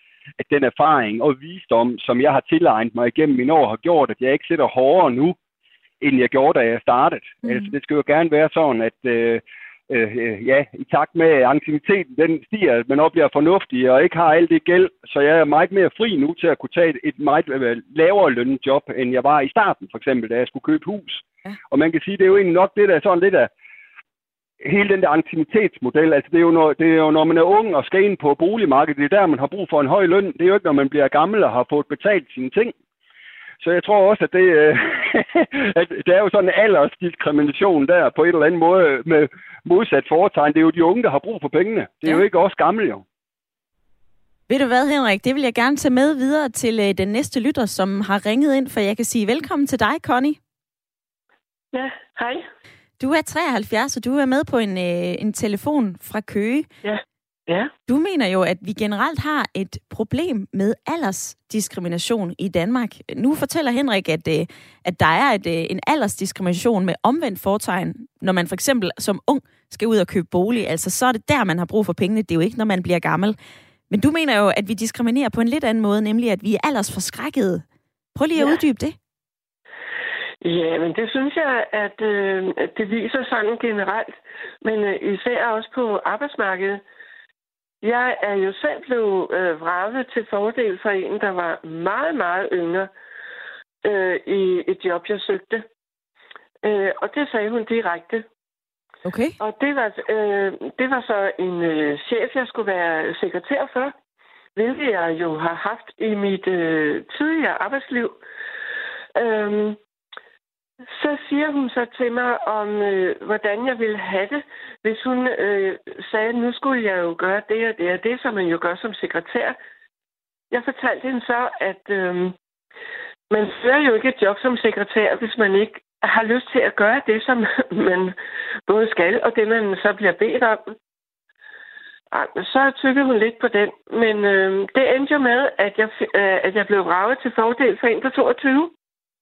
at den erfaring og visdom, som jeg har tilegnet mig igennem mine år, har gjort, at jeg ikke sidder hårdere nu, end jeg gjorde, da jeg startede. Mm. Altså, det skal jo gerne være sådan, at øh, øh, ja, i takt med ancieniteten, den stiger, at man også bliver fornuftig og ikke har alt det gæld, så jeg er meget mere fri nu til at kunne tage et meget øh, lavere lønnet job, end jeg var i starten, for eksempel, da jeg skulle købe hus. Ja. Og man kan sige, det er jo egentlig nok det, der er sådan lidt af hele den der ancienitetsmodel, altså det er, jo når, det er jo når man er ung og skal ind på boligmarkedet, det er der, man har brug for en høj løn. Det er jo ikke, når man bliver gammel og har fået betalt sine ting. Så jeg tror også, at det, øh, at det er jo sådan en aldersdiskrimination der på et eller andet måde med modsat foretegn. Det er jo de unge, der har brug for pengene. Det er ja. jo ikke også gamle jo. Ved du hvad, Henrik? Det vil jeg gerne tage med videre til øh, den næste lytter, som har ringet ind, for jeg kan sige velkommen til dig, Connie. Ja, hej. Du er 73, og du er med på en, øh, en telefon fra Køge. Ja. Ja. Du mener jo, at vi generelt har et problem med aldersdiskrimination i Danmark. Nu fortæller Henrik, at, øh, at der er et, øh, en aldersdiskrimination med omvendt fortegn, når man for eksempel som ung skal ud og købe bolig. Altså, så er det der, man har brug for pengene. Det er jo ikke, når man bliver gammel. Men du mener jo, at vi diskriminerer på en lidt anden måde, nemlig at vi er aldersforskrækkede. Prøv lige at ja. uddybe det. Ja, men det synes jeg, at, øh, det viser sådan generelt, men øh, især også på arbejdsmarkedet. Jeg er jo selv blevet øh, vraget til fordel for en, der var meget, meget yngre øh, i et job, jeg søgte. Øh, og det sagde hun direkte. Okay. Og det var, øh, det var så en øh, chef, jeg skulle være sekretær for, hvilket jeg jo har haft i mit øh, tidligere arbejdsliv. Øh, så siger hun så til mig, om øh, hvordan jeg ville have det, hvis hun øh, sagde, nu skulle jeg jo gøre det og det og det, som man jo gør som sekretær. Jeg fortalte hende så, at øh, man fører jo ikke et job som sekretær, hvis man ikke har lyst til at gøre det, som man både skal, og det, man så bliver bedt om. Så tykkede hun lidt på den, men øh, det endte jo med, at jeg, øh, at jeg blev raget til fordel for en på 22.